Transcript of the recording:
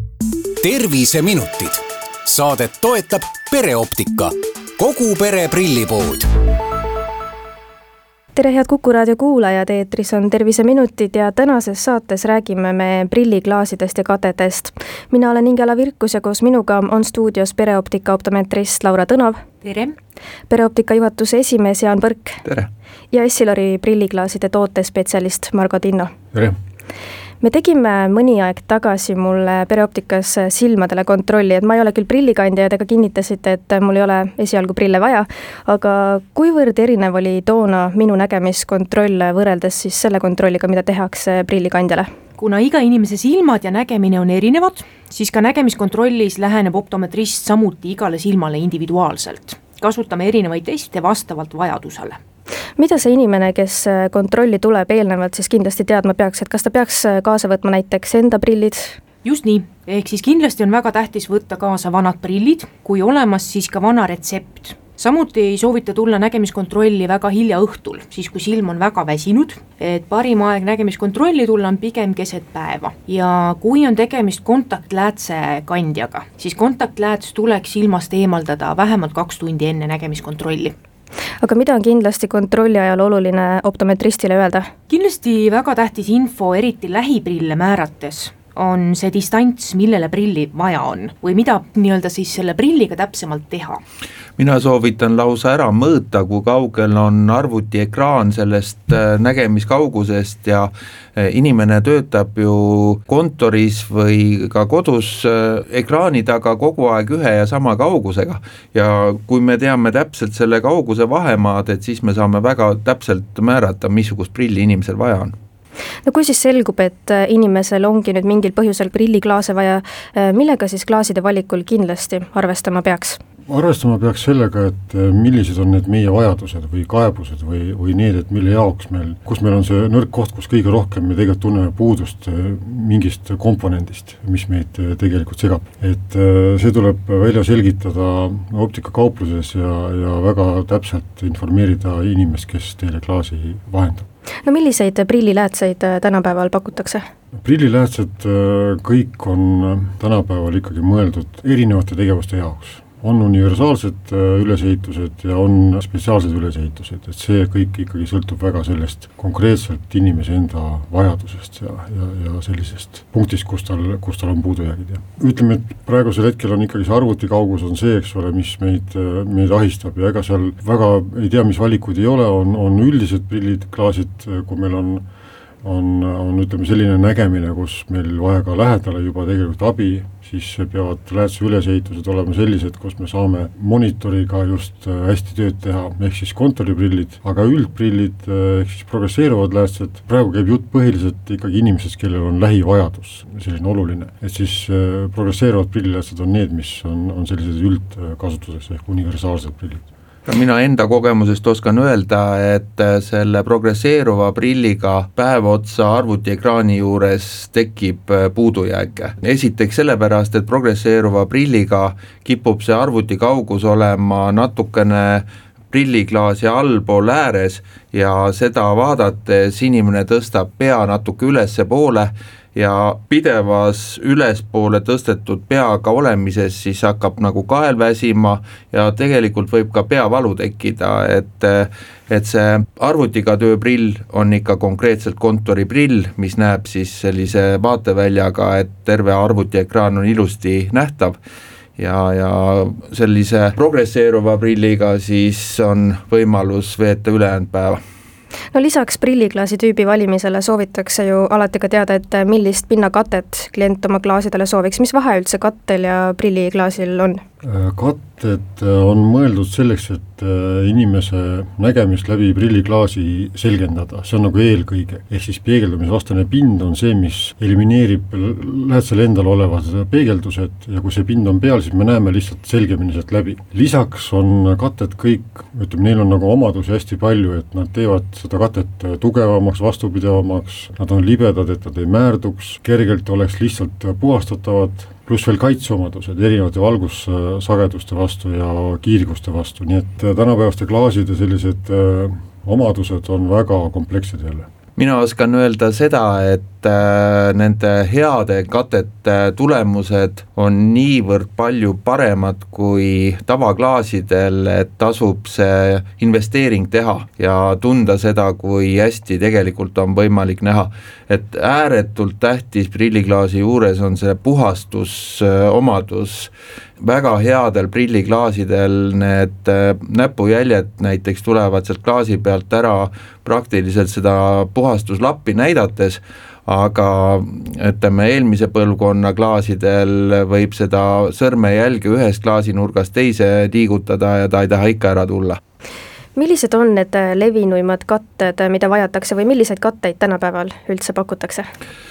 terviseminutid, saadet toetab pereoptika, kogu pere prillipood tere, head Kuku raadio kuulajad, eetris on Terviseminutid ja tänases saates räägime me prilliklaasidest ja kadedest. mina olen Ingela Virkus ja koos minuga on stuudios pereoptika optometrist Laura Tõnov. Tere! pereoptika juhatuse esimees Jaan Põrk. tere! ja Essilori prilliklaaside tootespetsialist Margo Tinno. tere! Me tegime mõni aeg tagasi mulle pereoptikas silmadele kontrolli, et ma ei ole küll prillikandja ja te ka kinnitasite, et mul ei ole esialgu prille vaja, aga kuivõrd erinev oli toona minu nägemiskontroll võrreldes siis selle kontrolliga, mida tehakse prillikandjale? kuna iga inimese silmad ja nägemine on erinevad, siis ka nägemiskontrollis läheneb optometrist samuti igale silmale individuaalselt. kasutame erinevaid teste vastavalt vajadusele mida see inimene, kes äh, kontrolli tuleb eelnevalt, siis kindlasti teadma peaks, et kas ta peaks äh, kaasa võtma näiteks enda prillid? just nii, ehk siis kindlasti on väga tähtis võtta kaasa vanad prillid, kui olemas, siis ka vana retsept. Samuti ei soovita tulla nägemiskontrolli väga hilja õhtul, siis kui silm on väga väsinud, et parim aeg nägemiskontrolli tulla on pigem keset päeva. ja kui on tegemist kontaktläätse kandjaga, siis kontaktlääts tuleks silmast eemaldada vähemalt kaks tundi enne nägemiskontrolli aga mida on kindlasti kontrolli ajal oluline optometristile öelda? kindlasti väga tähtis info, eriti lähiprille määrates on see distants, millele prilli vaja on või mida nii-öelda siis selle prilliga täpsemalt teha? mina soovitan lausa ära mõõta, kui kaugel on arvutiekraan sellest äh, nägemiskaugusest ja äh, inimene töötab ju kontoris või ka kodus äh, ekraani taga kogu aeg ühe ja sama kaugusega. ja kui me teame täpselt selle kauguse vahemaad, et siis me saame väga täpselt määrata, missugust prilli inimesel vaja on no kui siis selgub, et inimesel ongi nüüd mingil põhjusel prilliklaase vaja, millega siis klaaside valikul kindlasti arvestama peaks? Arvestama peaks sellega, et eh, millised on need meie vajadused või kaebused või, või need, et mille jaoks meil, kus meil on see nõrk koht, kus kõige rohkem me tegelikult tunneme puudust eh, mingist komponendist, mis meid eh, tegelikult segab. et see tuleb välja selgitada optikakaupluses ja, ja väga täpselt informeerida inimest, kes teile klaasi vahendab no milliseid prilliläätseid tänapäeval pakutakse? prilliläätsed kõik on tänapäeval ikkagi mõeldud erinevate tegevuste jaoks on universaalsed äh, ülesehitused ja on spetsiaalsed ülesehitused, et see kõik ikkagi sõltub väga sellest konkreetselt inimese enda vajadusest ja, ja, ja sellisest punktist, kus tal, kus tal on puudujäägid ja ütleme, et praegusel hetkel on ikkagi see arvutikaugus on see, eks ole, mis meid, meid ahistab ja ega seal väga ei tea, mis valikuid ei ole, on, on üldised prillid, klaasid, kui meil on on, on ütleme selline nägemine, kus meil vaja ka lähedale juba tegelikult abi, siis peavad läätse ülesehitused olema sellised, kus me saame monitoriga just äh, hästi tööd teha, ehk siis kontoriprillid, aga üldprillid äh, ehk siis progresseeruvad läätsed, praegu käib jutt põhiliselt ikkagi inimesest, kellel on lähivajadus, selline oluline, et siis äh, progresseeruvad prilliläätsed on need, mis on, on sellised üldkasutuses ehk universaalsed prillid mina enda kogemusest oskan öelda, et äh, selle progresseeruva prilliga päev otsa arvutiekraani juures tekib äh, puudujääke. esiteks sellepärast, et progresseeruva prilliga kipub see arvuti kaugus olema natukene prilliklaasi allpool ääres ja seda vaadates inimene tõstab pea natuke ülespoole ja pidevas ülespoole tõstetud peaga olemises siis hakkab nagu kael väsima ja tegelikult võib ka peavalu tekkida, et et see arvutiga tööprill on ikka konkreetselt kontoriprill, mis näeb siis sellise vaateväljaga, et terve arvutiekraan on ilusti nähtav. Ja, ja sellise progresseeruva prilliga siis on võimalus veeta ülejäänud päeva no lisaks prilliklaasi tüübi valimisele soovitakse ju alati ka teada, et millist pinnakatet klient oma klaasidele sooviks, mis vahe üldse kattel ja prilliklaasil on? Äh, katted äh, on mõeldud selleks, et äh, inimese nägemist läbi prilliklaasi selgendada, see on nagu eelkõige. ehk siis peegeldumisvastane pind on see, mis elimineerib läätsel endal olevad peegeldused ja kui see pind on peal, siis me näeme lihtsalt selgemini sealt läbi. lisaks on kated kõik, ütleme, neil on nagu omadusi hästi palju, et nad teevad seda katet tugevamaks, vastupidavamaks, nad on libedad, et nad ei määrduks, kergelt oleks lihtsalt puhastatavad pluss veel kaitseomadused erinevate valgussageduste vastu ja kiirguste vastu, nii et äh, tänapäevaste klaaside sellised äh, omadused on väga komplekssed jälle. Mina oskan öelda seda, et äh, nende heade katete tulemused on niivõrd palju paremad kui tavaklaasidel, et tasub see investeering teha ja tunda seda, kui hästi tegelikult on võimalik näha. et ääretult tähtis prilliklaasi juures on see puhastusomadus väga headel prilliklaasidel need äh, näpujäljed näiteks tulevad sealt klaasi pealt ära praktiliselt seda puhastuslappi näidates, aga ütleme, eelmise põlvkonna klaasidel võib seda sõrmejälge ühest klaasinurgast teise liigutada ja ta ei taha ikka ära tulla millised on need levinuimad katted, mida vajatakse või milliseid katteid tänapäeval üldse pakutakse?